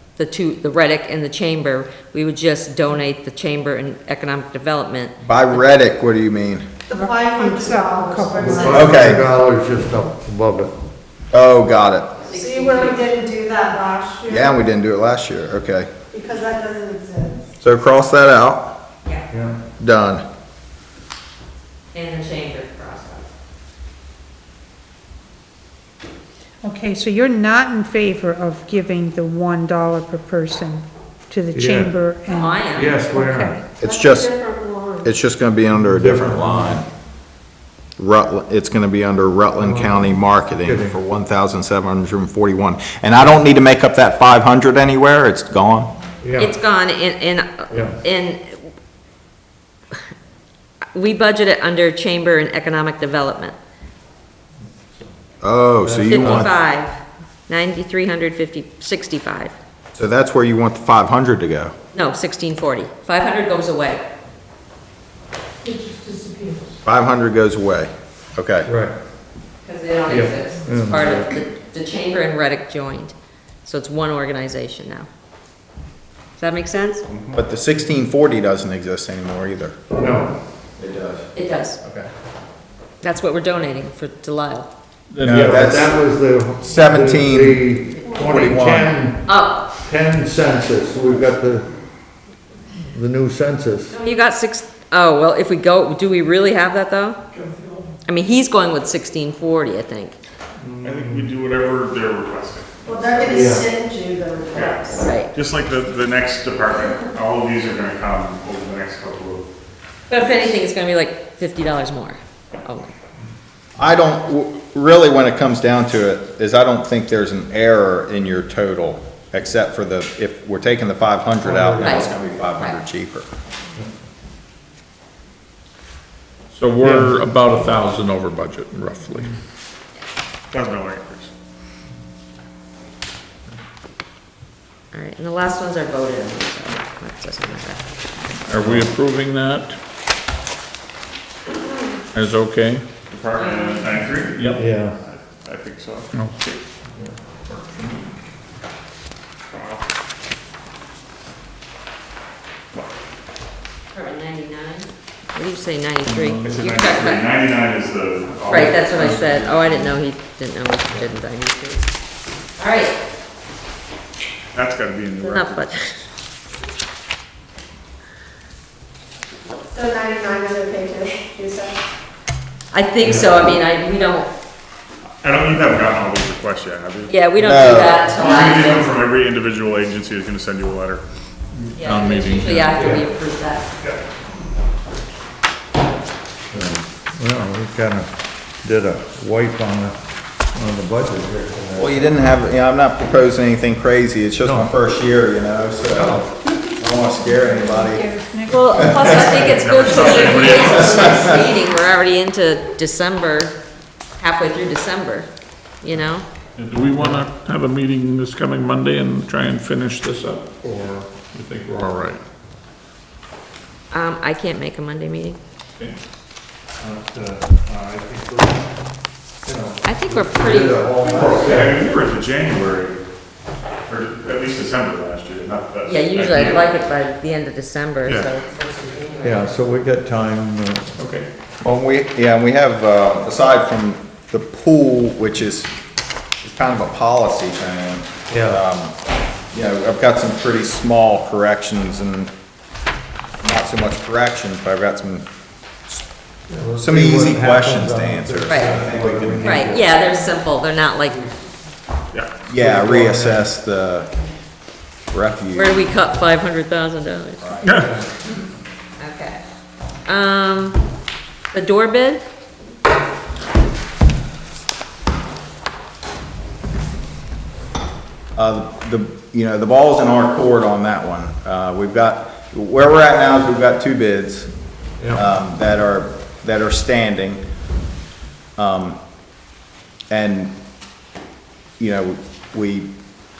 the two, the Reddick and the Chamber. We would just donate the Chamber and Economic Development. by Reddick, what do you mean? The five hundred dollars. Okay. Five dollars just up above it. Oh, got See where we didn't do that last it. year? Yeah, and we didn't do it last year, okay. Because that doesn't exist. So cross that out, Yeah. done. And the Chamber process. Okay, so you're not in favor of giving the one dollar per person to the Yeah. chamber and? I am. Yes, we Okay. are. That's It's a just, different line. it's just gonna be under a different line. Rutland, it's gonna be under Rutland Oh. County Marketing for one thousand seven hundred and forty-one. And I don't need to make up that five hundred anywhere, it's gone. Yeah, It's gone, and, and, Yeah. and we budget it under Chamber and Economic Development. Oh, so you want, 55, 9,350, 65, so that's where you want the five hundred to go. no, 1640. 500 goes away. Five hundred goes away, okay. right. Because they don't Yeah. exist. It's part of, the the Chamber and Reddick joined, so it's one organization now. Does that make sense? But the sixteen forty doesn't exist anymore either. No. It does. It does. Okay. That's what we're donating for Delisle. Yeah, Yeah, but that's that was the. 17, the- the 21. 2010 Oh, 10 census, we've got the, the new census. you got six, oh, well, if we go, do we really have that, though? I mean, he's going with 1640, I think. I think we do whatever they're requesting. Well, they're gonna Yeah. send you the request. Right. Just like the, the next department, all of these are gonna come over the next couple of, But if anything, it's gonna be like $50 more. Oh, I don't, w- really, when it comes down to it, is I don't think there's an error in your total, except for the, if we're taking the five hundred out, now it's Right. gonna be five Right. hundred cheaper. So we're about a thousand over budget roughly. that's no increase. All right, and the last ones are voted on, so that doesn't matter. Are we approving that? As okay? Mm-hmm. Department nine three? Yep. Yeah. I think so. Department 99? What do you say, 93? I said You 93. cut- cut- 99 is the. all- Right, that's what I said. Oh, I didn't know he, didn't know he didn't, I need to. All right, That's gotta be in the enough, record. but, So ninety-nine is okay too, you said? I think so, I mean, I, we don't, I don't, you haven't gotten all these requests yet, have you? yeah, we don't No. do that until Usually they come after. from every individual agency is gonna send you a letter. Yeah, Town it's meeting, Usually yeah. after we approve that. Well, we kind of did a wipe on the, on the budget here. tonight. Well, you didn't have, you know, I'm not proposing anything crazy, it's just my first year, you know, so I don't wanna scare anybody. Well, plus I think it's good because if we get to the next meeting, we're already into December, halfway through December, you know? And do we want to have a meeting this coming Monday and try and finish this up? Or you think we're all right? Um, I can't make a Monday meeting. But, uh, I think I think we're pretty, Yeah, you were into January, or at least December last year, not uh, the. yeah, usually I'd like it by the end of December, Yeah. so. we're- Yeah, so we got time, uh, Okay. Well, we, yeah, and we have, uh, aside from the pool, which is, is kind of a policy thing. Yeah. um, You know, I've got some pretty small corrections and not so much corrections, but I've got some, some see what easy questions happens to on- answer. Right, right, yeah, they're simple, they're not like, Yeah. Yeah, reassess the refuge. where do we cut five hundred thousand dollars? Okay. Um, the door bid? Uh, the, you know, the ball's in our court on that one. Uh, we've got, where we're at now is we've got two bids, um, that are, that are standing. Um, and, you know, we,